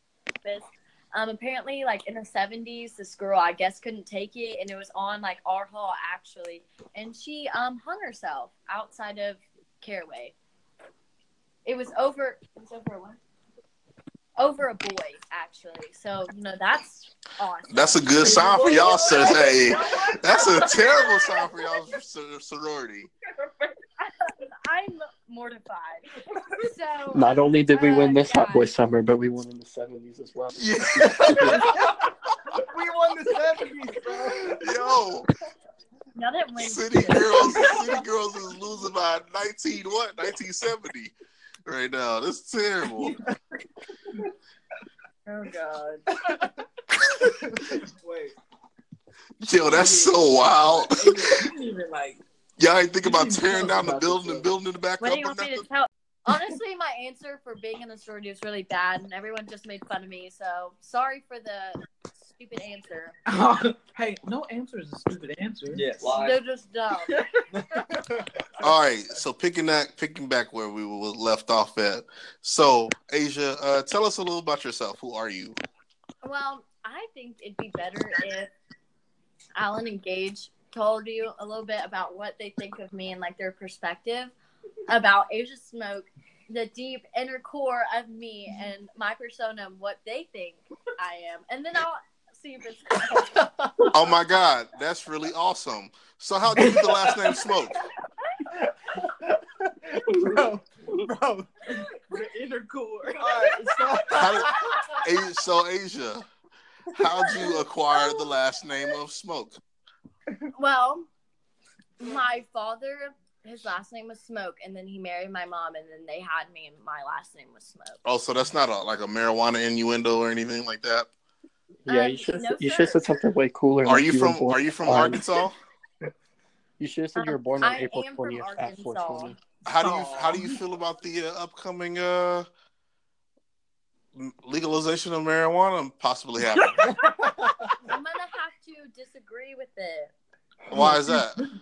campus. Um, apparently, like in the '70s, this girl I guess couldn't take it, and it was on like our hall actually, and she um hung herself outside of Caraway. It was over. It was over what? Over a boy, actually. So you know that's awesome. That's a good sign for y'all, sis. Hey, that's a terrible sign for y'all sor- sorority. I'm mortified. So Not only did we win this Uh, Hot Boy Summer, but we won in the 70s as well. Yeah. we won the seventies, bro. Yo, now that when City Girls, City Girls is losing by nineteen what nineteen seventy right now. That's terrible. oh god, Wait, Yo, that's so Oh, wild. it didn't even like Y'all ain't think about tearing down the building and building it back what up do you or want me to nothing? tell? Honestly, my answer for being in the sorority was really bad, and everyone just made fun of me. So sorry for the stupid answer. hey, no answer is a stupid answer. yes. They're just dumb. All right, so picking that, picking back where we were left off at. So, Asia, uh, tell us a little about yourself. Who are you? Well, I think it'd be better if Alan and Gage told you a little bit about what they think of me and like their perspective about Asia Smoke, the deep inner core of me and my persona, and what they think I am, and then I'll see if it's. Oh my God, that's really awesome. So, how do you get the last name Smoke? bro, bro. The inner core. Alright, so How did, A- so, Asia, how'd you acquire the last name of Smoke? Well, my father, his last name was Smoke, and then he married my mom, and then they had me, and my last name was Smoke. Oh, so that's not a, like a marijuana innuendo or anything like that. Yeah, Uh, you should no, you sir. should have said something way cooler. Are like you were from born- Are you from um, Arkansas? You should have said you were Um, born on I April am from 20th at Arkansas. 420. How do you How do you feel about the uh, upcoming uh, m- legalization of marijuana possibly happening? I'm gonna have to disagree with it. Why is that?